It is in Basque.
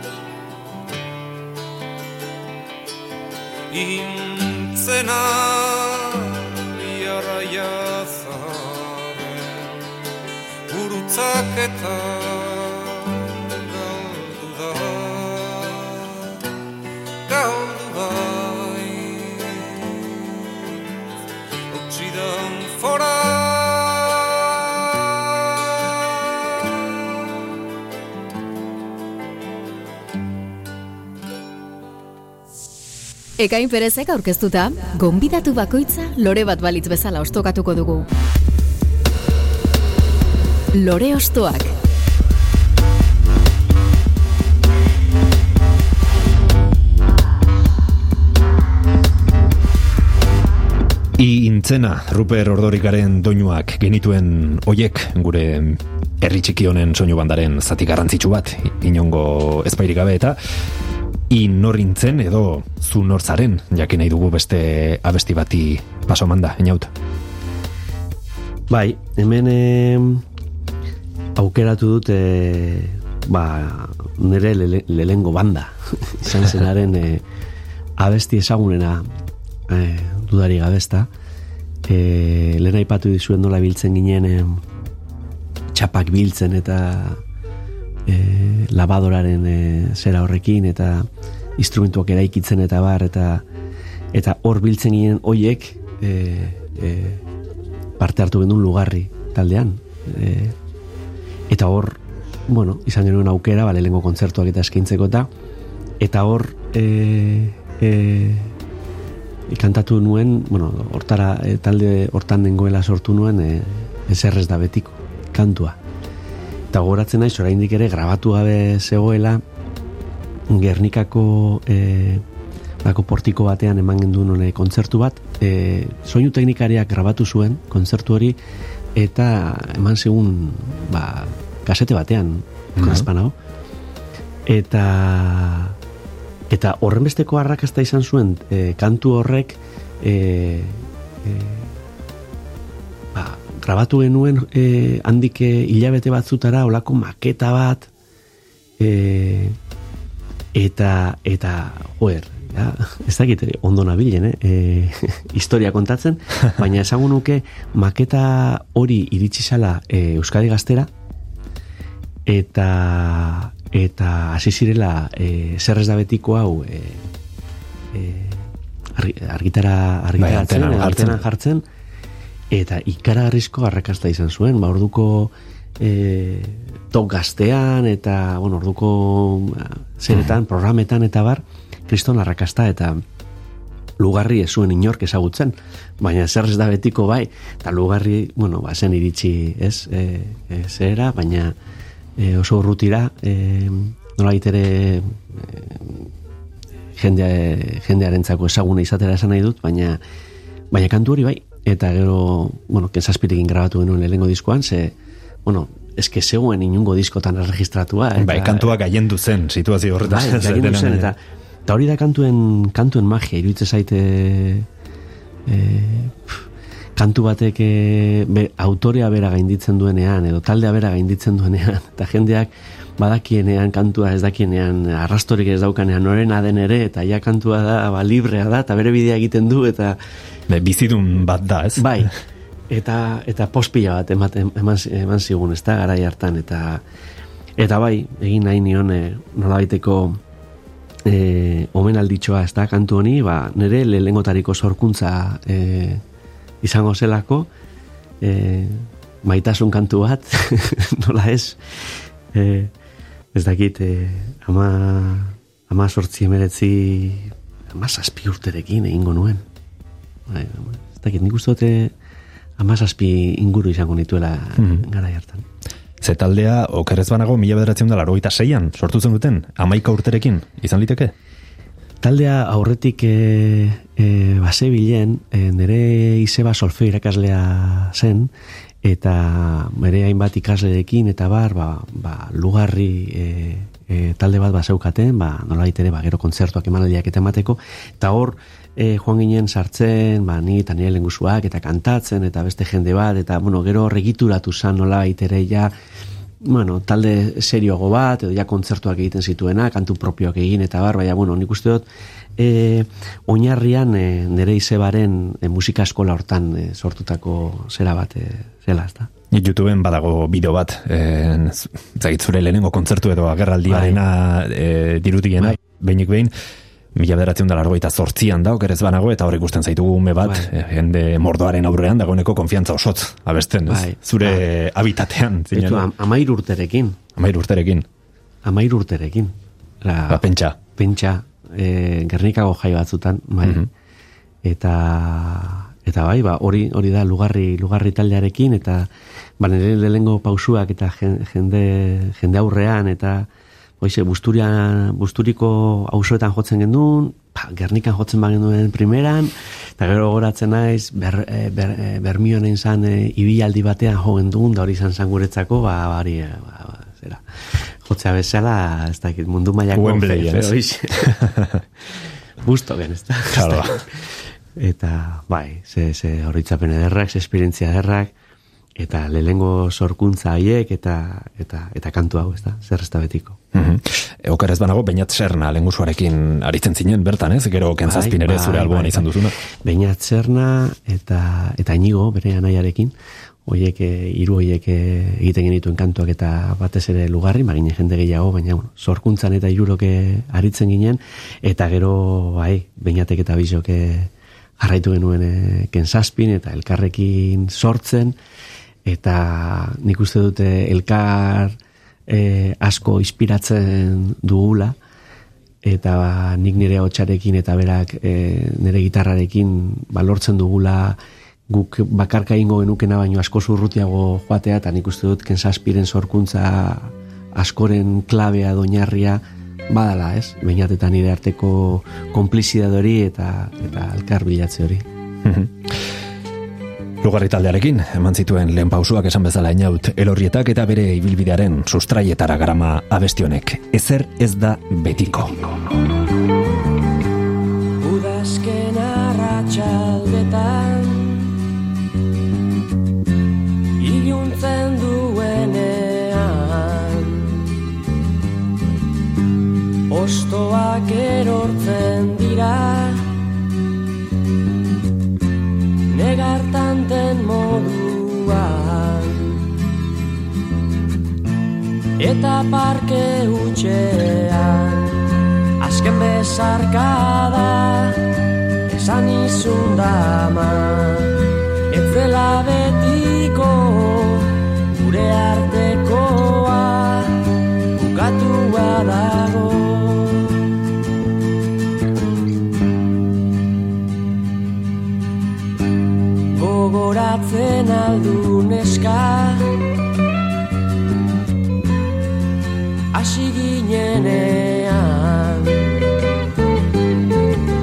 Intzena Iarraia zaren Gurutzak eta Ekain perezek aurkeztuta, gonbidatu bakoitza lore bat balitz bezala ostokatuko dugu. Lore ostoak. I intzena, Ruper Ordorikaren doinuak genituen oiek gure herri txiki honen soinu bandaren zati garrantzitsu bat, inongo ezpairik gabe eta i norintzen edo zu nortzaren, jakin nahi dugu beste abesti bati paso manda, inaut. Bai, hemen eh, aukeratu dut eh, ba, nire lele, lehengo banda izan zenaren eh, abesti ezagunena eh, dudari gabezta eh, lehen aipatu dizuen nola biltzen ginen eh, txapak biltzen eta eh, labadoraren eh, zera horrekin eta instrumentuak eraikitzen eta bar eta eta hor biltzen ginen hoiek eh, eh, parte hartu genuen lugarri taldean e, eta hor bueno, izan genuen aukera ba, lehengo kontzertuak eta eskintzeko eta eta hor e, e, kantatu nuen bueno, hortara e, talde hortan nengoela sortu nuen e, eserrez da betiko kantua eta goratzen naiz oraindik ere grabatu gabe zegoela Gernikako e, bako portiko batean eman genduen hone kontzertu bat. E, soinu teknikariak grabatu zuen kontzertu hori eta eman segun ba, kasete batean uh eta eta horren besteko arrakasta izan zuen e, kantu horrek e, e, grabatu genuen e, handik e, hilabete batzutara olako maketa bat e, eta eta joer ja, ez dakit ondo nabilen, eh? e, historia kontatzen, baina esango nuke maketa hori iritsi zala e, Euskadi Gaztera eta eta hasi zirela e, zerrez da betiko hau e, e, argi- argitara argitaratzen, Bai, antenan bai, jartzen. Eta ikaragarrizko arrakasta izan zuen, ba orduko e, tok gaztean eta bueno, orduko ba, zeretan, programetan eta bar, kriston arrakasta eta lugarri ez zuen inork ezagutzen, baina zer ez da betiko bai, eta lugarri, bueno, ba, zen iritsi, ez, e, e, zera, baina e, oso urrutira, e, nola ere e, jende, jendearentzako ezaguna izatera esan nahi dut, baina baina kantu hori bai, eta gero, bueno, kentzazpirekin grabatu genuen lehenengo diskoan, ze, bueno, eske zegoen inungo diskotan erregistratua. Eta, Bai, kantuak gaiendu zen situazio horretan. Bai, gailendu zen, eta, eta hori da kantuen, kantuen magia, iruditzen zaite e, pf, kantu batek e, be, autorea bera gainditzen duenean, edo taldea bera gainditzen duenean, eta jendeak badakienean kantua ez dakienean arrastorik ez daukanean norena den ere, eta ja kantua da, ba, librea da, eta bere bidea egiten du, eta Be, bizidun bat da, ez? bai, eta eta pospila bat ematen, eman, eman zigun, ez da, garai hartan, eta eta bai, egin nahi nion e, nolabaiteko e, omenalditxoa ez da, kantu honi, ba, nire lehengotariko sorkuntza e, izango zelako, e, maitasun kantu bat, nola ez, e, ez dakit, e, ama, ama sortzi emeretzi, ama zazpi urterekin egingo nuen. Bai, ez dakit, nik uste dute ama zazpi inguru izango nituela gara hartan. Ze taldea, okerrez banago, mila bederatzen da laro seian, sortu zen duten, amaika urterekin, izan liteke? Taldea aurretik e, e, base bilen, e, nire izeba solfeo irakaslea zen, eta bere hainbat ikaslerekin eta bar, ba, ba, lugarri e, e, talde bat baseukaten, ba, nolabait ere, ba, gero kontzertuak emanaldiak eta emateko, eta hor, e, joan ginen sartzen, ba, ni eta nire lengusuak, eta kantatzen, eta beste jende bat, eta, bueno, gero regituratu zan nolabait ere, ja, bueno, talde serioago bat, edo ja kontzertuak egiten zituena, kantu propioak egin eta bar, baina, bueno, nik uste dut, e, oinarrian e, nire izebaren e, musika eskola hortan e, sortutako zera bat e, zela, ezta? YouTubeen badago bideo bat, eh, zait zure lehenengo kontzertu edo agerraldiarena eh, dirutiena, behinik behin, mila bederatzen da largoita zortzian da, okerez banago, eta hor ikusten zaitugu ume bat, Bai. eh, jende mordoaren aurrean, dagoeneko konfiantza osotz, abesten, ez? Bai. zure habitatean, Beitu, zinen, am, amair urterekin, amair urterekin, amair urterekin. La, ba, pentsa. pentsa, e, Gernikago jai batzutan, bai. Mhm. Eta eta bai, ba, hori hori da lugarri lugarri taldearekin eta ba nire lehengo pausuak eta jen- jende jende aurrean eta Hoize, busturia, busturiko auzoetan jotzen gendun, pa, Gernikan jotzen bagenduen primeran, eta gero goratzen naiz, ber, eh, ber, eh, bermionen zan e, ibialdi batean jo gendun, da hori izan zan guretzako, ba, bari, eh, ba, ba, zera, jotzea bezala, ez dakit, mundu mailako Wembleyen, fe- ez? Busto gen, ez da? Claro. Eta, bai, ze, ze horitzapen ederrak, ze esperientzia ederrak, eta lehengo sorkuntza haiek, eta, eta, eta kantu hau, ez da? Zer ez da betiko. Mhm. E, Okerez banago, bainat zerna lengusuarekin aritzen zinen bertan, ez? Gero kentzazpin ere Bai, zure bai, alboan bai, izan bai. duzuna. Beinat zerna eta, eta inigo, bere anaiarekin, hoiek, eh, hiru hoiek eh, egiten genituen kantuak eta batez ere lugarri, maginen jende gehiago, baina bueno, sorkuntzan eta hiruroke aritzen ginen, eta gero, bai, beinatek eta bizok eh, jarraitu genuen eh, kentzazpin eta elkarrekin sortzen, eta nik uste dute elkar eh, asko inspiratzen dugula, eta ba, nik nire hotxarekin eta berak e, nire gitarrarekin ba, lortzen dugula guk bakarka ingo genukena baino asko zurrutiago joatea eta nik uste dut kensaspiren sorkuntza askoren klabea doñarria badala, ez? Bainat eta nire arteko konplizidade hori eta eta elkar bilatze hori. Lugarri taldearekin, eman zituen lehen pausuak esan bezala inaut elorrietak eta bere ibilbidearen sustraietara garama abestionek. Ezer ez da betiko. Udazken arratsaldetan Ostoak erortzen dira. Negartanten moduan. Eta parke utxean Azken bezarkada Esan izun dama. Ez dela betiko Gure artekoa Bukatua dago Gogoratzen aldu neska. Hasi ginenean.